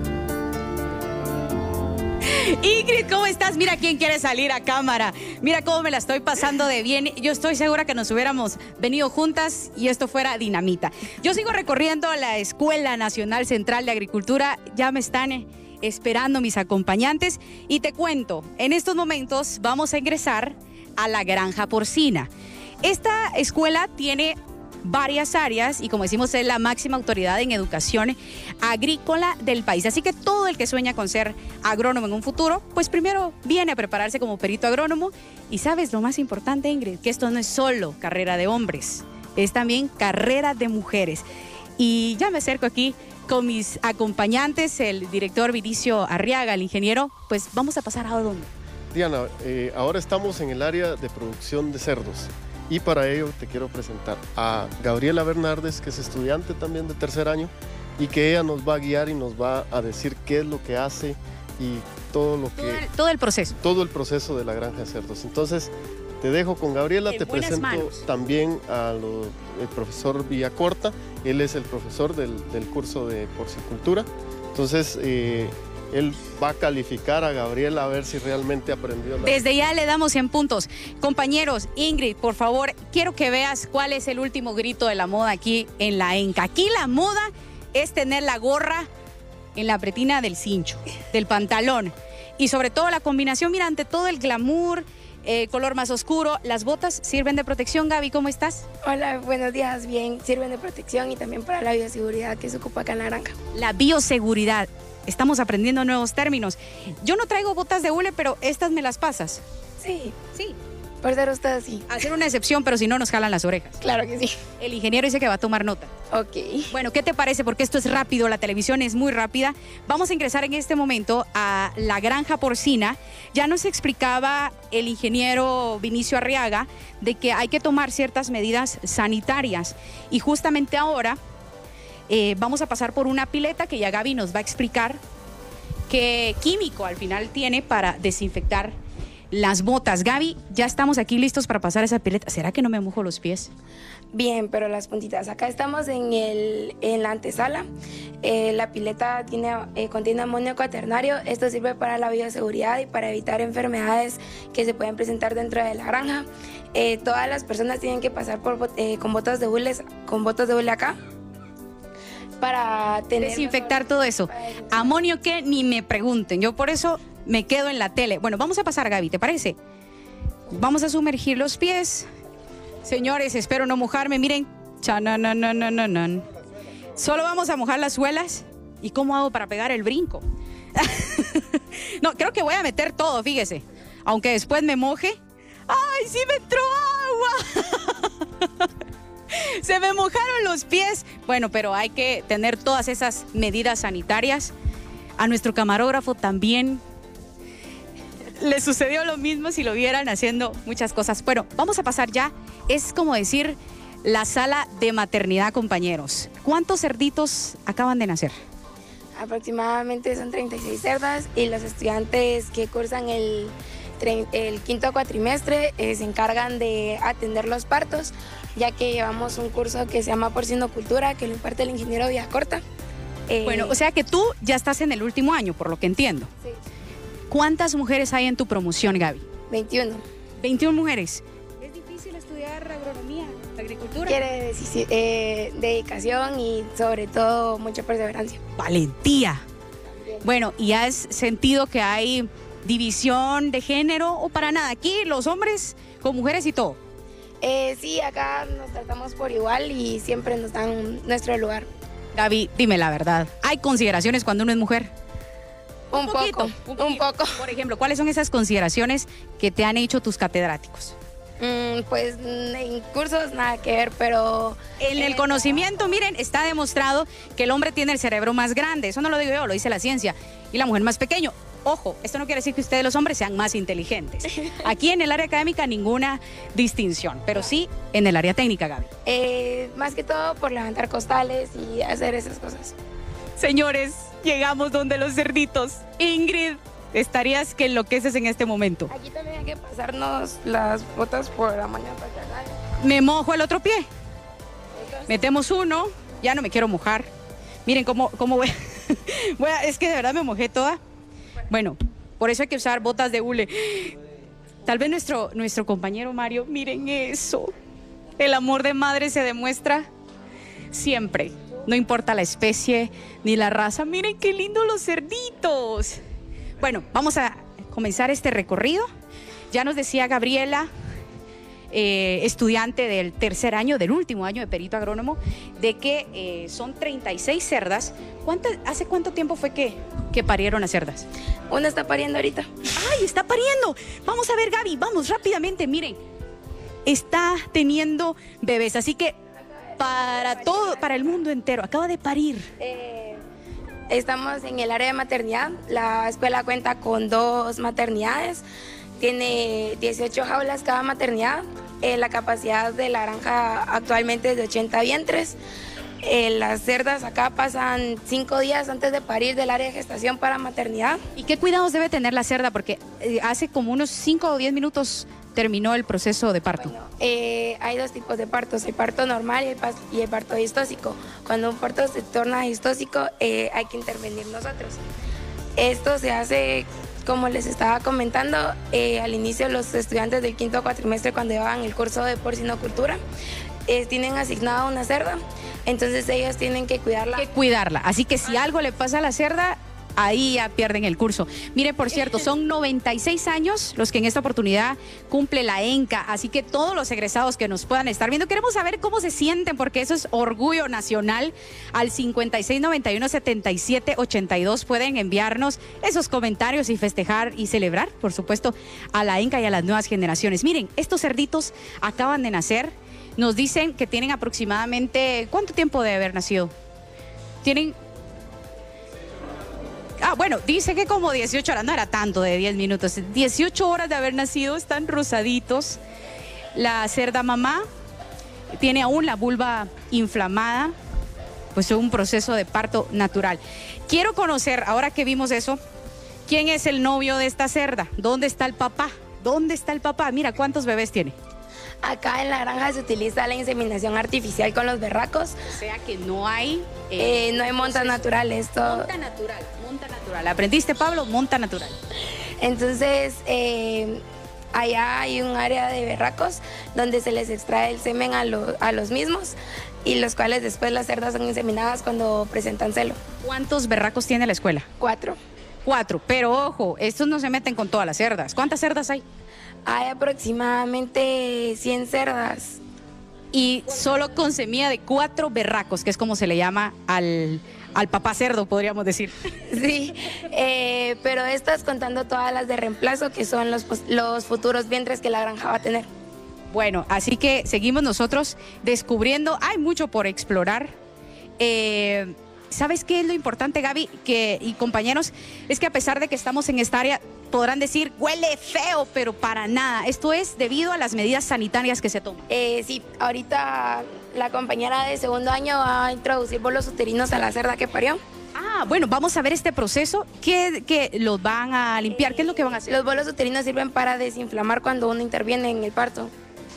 Ingrid, ¿cómo estás? Mira quién quiere salir a cámara. Mira cómo me la estoy pasando de bien. Yo estoy segura que nos hubiéramos venido juntas y esto fuera dinamita. Yo sigo recorriendo la Escuela Nacional Central de Agricultura. Ya me están esperando mis acompañantes y te cuento, en estos momentos vamos a ingresar a la granja porcina. Esta escuela tiene varias áreas y como decimos es la máxima autoridad en educación agrícola del país. Así que todo el que sueña con ser agrónomo en un futuro, pues primero viene a prepararse como perito agrónomo y sabes lo más importante Ingrid, que esto no es solo carrera de hombres, es también carrera de mujeres. Y ya me acerco aquí con mis acompañantes, el director Vinicio Arriaga, el ingeniero, pues vamos a pasar a dónde. Diana, eh, ahora estamos en el área de producción de cerdos. Y para ello te quiero presentar a Gabriela Bernardes, que es estudiante también de tercer año, y que ella nos va a guiar y nos va a decir qué es lo que hace y todo lo que... Todo el, proceso. Todo el proceso de la granja de cerdos. Entonces, te dejo con Gabriela, te presento también al profesor Villacorta, él es el profesor del, curso de porcicultura. Entonces, eh, él va a calificar a Gabriela a ver si realmente aprendió. Desde ya le damos 100 puntos. Compañeros, Ingrid, por favor, quiero que veas cuál es el último grito de la moda aquí en la ENCA. Aquí la moda es tener la gorra en la pretina del cincho, del pantalón. Y sobre todo la combinación, mira, ante todo el glamour, eh, color más oscuro. Las botas sirven de protección. Gaby, ¿cómo estás? Hola, buenos días. Bien, sirven de protección y también para la bioseguridad que se ocupa acá en la granja. La bioseguridad estamos aprendiendo nuevos términos. Yo no traigo botas de hule, pero estas me las pasas. Sí. Sí. Por ser usted así. Hacer una excepción, pero si no nos jalan las orejas. Claro que sí. El ingeniero dice que va a tomar nota. Ok. Bueno, ¿qué te parece? Porque esto es rápido, la televisión es muy rápida. Vamos a ingresar en este momento a la granja porcina. Ya nos explicaba el ingeniero Vinicio Arriaga de que hay que tomar ciertas medidas sanitarias. Y justamente ahora eh, vamos a pasar por una pileta que ya Gaby nos va a explicar qué químico al final tiene para desinfectar las botas. Gaby, ya estamos aquí listos para pasar esa pileta. ¿Será que no me mojo los pies? Bien, pero las puntitas. Acá estamos en, el, en la antesala. Eh, la pileta tiene, eh, contiene amonio cuaternario. Esto sirve para la bioseguridad y para evitar enfermedades que se pueden presentar dentro de la granja. todas las personas tienen que pasar por, con botas de hules, con botas de hule acá para. Desinfectar todo eso. Amonio que ni me pregunten. Yo por eso me quedo en la tele. Bueno, vamos a pasar, Gaby, ¿te parece? Vamos a sumergir los pies. Señores, espero no mojarme. Miren. Solo vamos a mojar las suelas. ¿Y cómo hago para pegar el brinco? no, creo que voy a meter todo, fíjese. Aunque después me moje. ¡Ay, sí me entró agua! Se me mojaron los pies. Bueno, pero hay que tener todas esas medidas sanitarias. A nuestro camarógrafo también le sucedió lo mismo si lo vieran haciendo muchas cosas. Bueno, vamos a pasar ya. Es como decir la sala de maternidad, compañeros. ¿Cuántos cerditos acaban de nacer? Aproximadamente son 36 cerdas y los estudiantes que cursan el, el quinto cuatrimestre eh, se encargan de atender los partos ya que llevamos un curso que se llama Porcinocultura, que lo imparte el ingeniero Villacorta. Eh, bueno, o sea que tú ya estás en el último año, por lo que entiendo. Sí. ¿Cuántas mujeres hay en tu promoción, Gaby? 21. 21 mujeres. ¿Es difícil estudiar agronomía, agricultura? Quiere eh, dedicación y sobre todo mucha perseverancia. Valentía. Bueno, ¿y has sentido que hay división de género o para nada? Aquí los hombres con mujeres y todo. Eh, sí, acá nos tratamos por igual y siempre nos dan nuestro lugar. Gaby, dime la verdad. ¿Hay consideraciones cuando uno es mujer? Un, poco, un, poco. Por ejemplo, ¿cuáles son esas consideraciones que te han hecho tus catedráticos? Mm, pues en cursos nada que ver, pero... En el conocimiento, miren, está demostrado que el hombre tiene el cerebro más grande. Eso no lo digo yo, lo dice la ciencia. Y la mujer más pequeño. Ojo, esto no quiere decir que ustedes los hombres sean más inteligentes. Aquí en el área académica ninguna distinción, pero sí en el área técnica, Gaby. Eh, más que todo por levantar costales y hacer esas cosas. Señores, llegamos donde los cerditos. Ingrid, estarías que enloqueces en este momento. Aquí también hay que pasarnos las botas por la mañana Me mojo el otro pie. Metemos uno, ya no me quiero mojar. Miren cómo, cómo voy. es que de verdad me mojé toda. Bueno, por eso hay que usar botas de hule. Tal vez nuestro, nuestro compañero Mario, miren eso. El amor de madre se demuestra siempre. No importa la especie ni la raza. Miren qué lindos los cerditos. Bueno, vamos a comenzar este recorrido. Ya nos decía Gabriela, eh, estudiante del tercer año, del último año de perito agrónomo, de que eh, son 36 cerdas. ¿Hace cuánto tiempo fue que, que parieron las cerdas? Una está pariendo ahorita. ¡Ay, está pariendo! Vamos a ver, Gaby, vamos rápidamente, miren. Está teniendo bebés, así que para todo, para el mundo entero, acaba de parir. Eh, Estamos en el área de maternidad. La escuela cuenta con dos maternidades. Tiene 18 jaulas cada maternidad. Eh, la capacidad de la granja actualmente es de 80 vientres. Eh, las cerdas acá pasan cinco días antes de parir del área de gestación para maternidad. ¿Y qué cuidados debe tener la cerda? Porque eh, hace como unos 5 o 10 minutos terminó el proceso de parto? Eh, hay dos tipos de partos, el parto normal y el, parto distóxico. Cuando un parto se torna distóxico eh, hay que intervenir nosotros. Esto se hace, como les estaba comentando, eh, al inicio los estudiantes del quinto cuatrimestre cuando llevan el curso de porcinocultura tienen asignada una cerda, entonces ellos tienen que cuidarla. Que cuidarla, así que si algo le pasa a la cerda, ahí ya pierden el curso. Mire, por cierto, son 96 años los que en esta oportunidad cumple la ENCA, así que todos los egresados que nos puedan estar viendo, queremos saber cómo se sienten, porque eso es orgullo nacional. Al 5691 77 82 pueden enviarnos esos comentarios y festejar y celebrar, por supuesto, a la ENCA y a las nuevas generaciones. Miren, estos cerditos acaban de nacer. Nos dicen que tienen aproximadamente, ¿cuánto tiempo de haber nacido? Tienen Ah, bueno, dice que como 18 horas, no era tanto de 10 minutos, 18 horas de haber nacido, están rosaditos. La cerda mamá tiene aún la vulva inflamada, pues es un proceso de parto natural. Quiero conocer, ahora que vimos eso, quién es el novio de esta cerda, dónde está el papá, dónde está el papá, mira cuántos bebés tiene. Acá en la granja se utiliza la inseminación artificial con los berracos. O sea que no hay... Eh, eh, no hay monta natural, esto... Monta natural, monta natural. ¿Aprendiste, Pablo? Monta natural. Entonces, eh, allá hay un área de berracos donde se les extrae el semen a, a los mismos y los cuales después las cerdas son inseminadas cuando presentan celo. ¿Cuántos berracos tiene la escuela? Cuatro. Cuatro, pero ojo, estos no se meten con todas las cerdas. ¿Cuántas cerdas hay? Hay aproximadamente 100 cerdas. Y solo con semilla de cuatro berracos, que es como se le llama al, al papá cerdo, podríamos decir. Sí, eh, pero estas contando todas las de reemplazo, que son los, los futuros vientres que la granja va a tener. Bueno, así que seguimos nosotros descubriendo, hay mucho por explorar. Eh, ¿Sabes qué es lo importante, Gaby? Que, y compañeros, es que a pesar de que estamos en esta área, podrán decir, huele feo, pero para nada. Esto es debido a las medidas sanitarias que se toman. Eh, sí, ahorita la compañera de segundo año va a introducir bolos uterinos a la cerda que parió. Ah, bueno, vamos a ver este proceso. ¿Qué, los van a limpiar? ¿Qué es lo que van a hacer? Los bolos uterinos sirven para desinflamar cuando uno interviene en el parto.